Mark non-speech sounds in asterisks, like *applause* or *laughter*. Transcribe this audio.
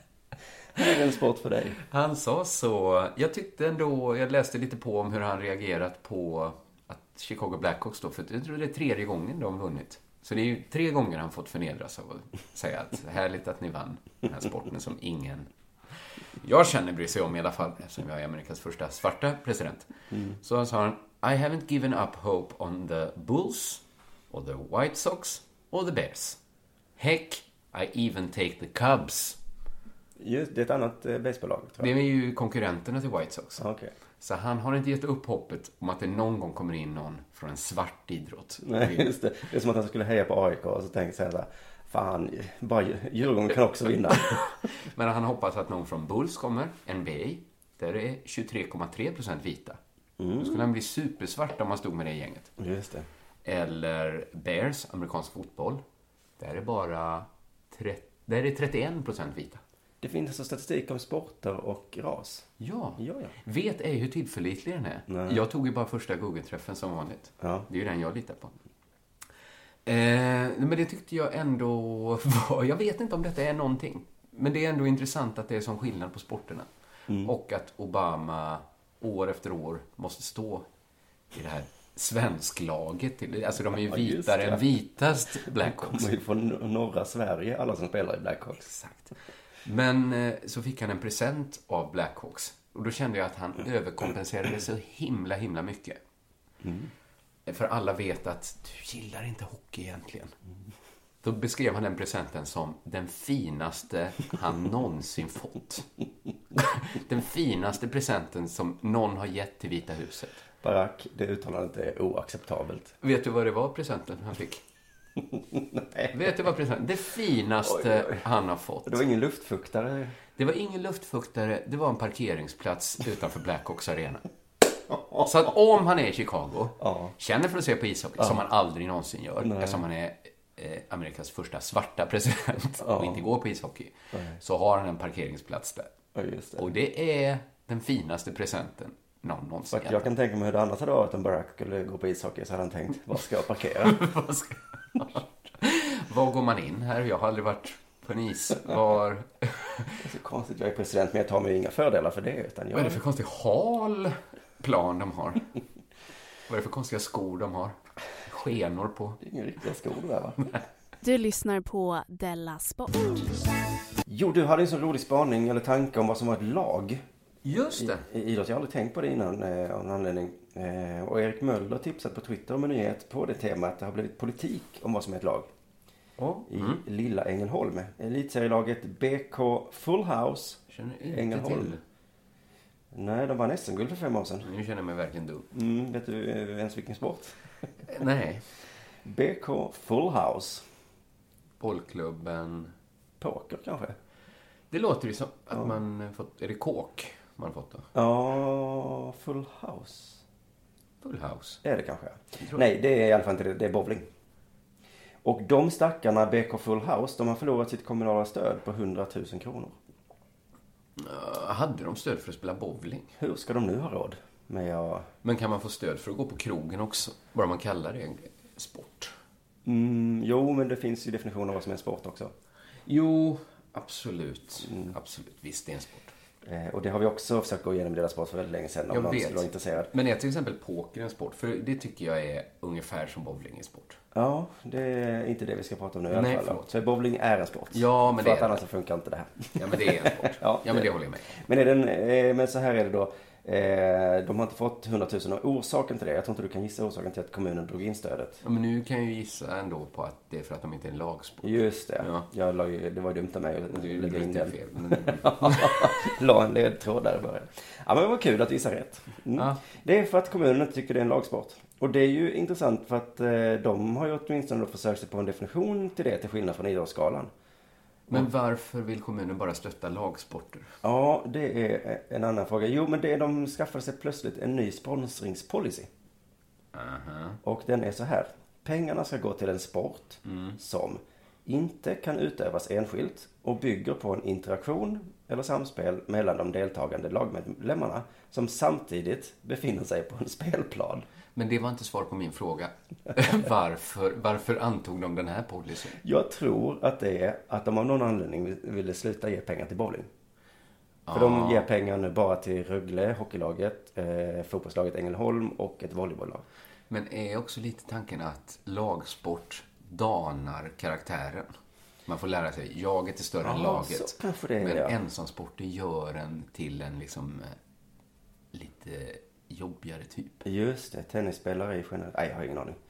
Det är en sport för dig. Han sa så. Jag tyckte ändå, jag läste lite på om hur han reagerat på att Chicago Blackhawks då, för jag tror det är tredje gången de vunnit. Så det är ju tre gånger han fått förnedras av att säga att härligt att ni vann den här sporten som ingen jag känner bryr sig om i alla fall, eftersom jag är Amerikas första svarta president. Så han sa han, I haven't given up hope on the Bulls, or the White Sox, or the Bears. Heck, I even take the Cubs. Just, det är ett annat eh, baseballlag tror Det jag. är ju konkurrenterna till White Sox. Ja, Okej. Så han har inte gett upp hoppet om att det någon gång kommer in någon från en svart idrott. Nej, just det. Det är som att han skulle heja på AIK och så tänkte så här, så här, fan, bara Djur- Djurgården kan också vinna. *laughs* Men han hoppas att någon från Bulls kommer, NBA. Där är 23,3% vita. Då skulle han bli supersvart om han stod med det gänget. Just det. Eller Bears, amerikansk fotboll. Där är bara 30, där är 31% vita. Det finns alltså statistik om sporter och ras. Ja. Ja, ja. Vet ej hur tillförlitlig den är. Jag tog ju bara första Google-träffen som vanligt. Ja. Det är ju den jag litar på. Eh, men det tyckte jag ändå *laughs* var... Jag vet inte om detta är någonting. Men det är ändå intressant att det är sån skillnad Mm. på sporterna. Och att Obama år efter år måste stå i det här svensklaget. till- Alltså de är ju Ja, just vitare det. än vitast Blackhawks. Kommer ju från no- norra Sverige, alla som spelar i Blackhawks. Exakt. Men eh, så fick han en present av Blackhawks. Och då kände jag att han överkompenserade så himla, himla mycket. För alla vet att du gillar inte hockey egentligen. Då beskrev han den presenten som den finaste han någonsin fått. den finaste presenten som någon har gett till Vita huset. Barack, det uttalandet är oacceptabelt. Vet du vad det var presenten han fick? Vet du vad presenten? Det finaste han har fått. Det var ingen luftfuktare. Det var ingen luftfuktare, det var en parkeringsplats utanför Blackhawks arena. Så att om han är i Chicago, Ja. känner för att se på ishockey, som han aldrig någonsin gör, eftersom han är eh, Amerikas första svarta president och inte går på ishockey, så har han en parkeringsplats där. Ja, just det. Och det är den finaste presenten någon någonsin Och jag kan tänka mig hur det annars hade varit om Barack skulle gå på ishockey så hade han tänkt, var ska jag parkera? *laughs* Vad ska- Var går man in här? Jag har aldrig varit på en is. Var... Det är så konstigt, jag är president men jag tar mig ju inga fördelar för det. Utan Vad är det jag... för konstig hal plan de har? Vad är det för konstiga skor de har? Skenor på. Det är ingen riktiga skor där va? Du lyssnar på Della Sport. Jo, du hade ju en sån rolig spaning eller tanke om vad som var ett lag Just det. i idrott. Jag har aldrig tänkt på det innan eh, av någon anledning. Eh, och Erik Möller tipsade på Twitter om en nyhet på det temat. Det har blivit politik om vad som är ett lag Ja. i lilla Ängelholm. Elitserielaget BK Full House. Känner inte Ängelholm. till. Nej, de vann SM-guld för fem år sedan. Nu känner jag mig verkligen dum. Mm, vet du eh, ens vilken sport? *laughs* Nej. BK Full House. Bollklubben. Poker kanske? Det låter ju som att man fått... Är det kåk man har fått då? Ja, Full House. Full house. Det är det kanske. tror Nej, det är i alla fall inte det. Det är bowling. Och de stackarna BK Full House, de har förlorat sitt kommunala stöd på 100 000 kronor. Uh, hade de stöd för att spela bowling? Hur ska de nu ha råd med att... Men kan man få stöd för att gå på krogen också? Bara man kallar det en sport. Mm, jo, men det finns ju definitioner av vad som är en sport också. Jo, Mm. absolut. Absolut. Visst, det är en sport. Eh, och det har vi också försökt gå igenom i Deras Sport för väldigt länge sedan om Jag någon vet. skulle vara intresserad. Men är till exempel poker en sport? För det tycker jag är ungefär som bowling är sport. Ja, det är inte det vi ska prata om nu i alla Nej, fall. förlåt. Så bowling är en sport. Ja, men för det att är annars det. så funkar inte det här. Ja, men det är *laughs* en sport. Ja, ja, men det- det håller jag med *laughs* Men, är den, eh, men så här är det då. Eh, De har inte fått 100 000 och orsaken till det, jag tror inte du kan gissa orsaken till att kommunen drog in stödet. ja, Men nu kan jag ju gissa ändå på att det är för att de inte är en lagsport. Just det, Ja. jag la, ju- det var dumt av mig att Det är ju lägga in lite den. fel. *laughs* Men, *laughs* la en ledtråd där i början. Ja men det var kul att du gissade rätt. Mm. Ja. Det är för att kommunen inte tycker det är en lagsport. Och det är ju intressant för att eh, de har ju åtminstone då försökt sig på en definition till det till skillnad från idrottsskalan. men varför vill kommunen bara stötta lagsporter? Ja, det är eh, en annan fråga. Jo, men det, de skaffade sig plötsligt en ny sponsringspolicy. Aha. Och den är så här. Pengarna ska gå till en sport som inte kan utövas enskilt och bygger på en interaktion eller samspel mellan de deltagande lagmedlemmarna som samtidigt befinner sig på en *laughs* spelplan. Men det var inte svar på min fråga. *laughs* varför, varför antog de den här policyn? Jag tror att det är att de av någon anledning vill- ville sluta ge pengar till bowling. För de ger pengar nu bara till Rögle, hockeylaget, eh, fotbollslaget Ängelholm och ett volleybolllag. Men är också lite tanken att lagsport danar karaktären? Man får lära sig, jaget är större än Ja, laget. så kanske det är, men ja. ensamsporter gör en till en liksom eh, lite jobbigare typ. Just det, tennisspelare är generellt... Nej, jag har ingen aning.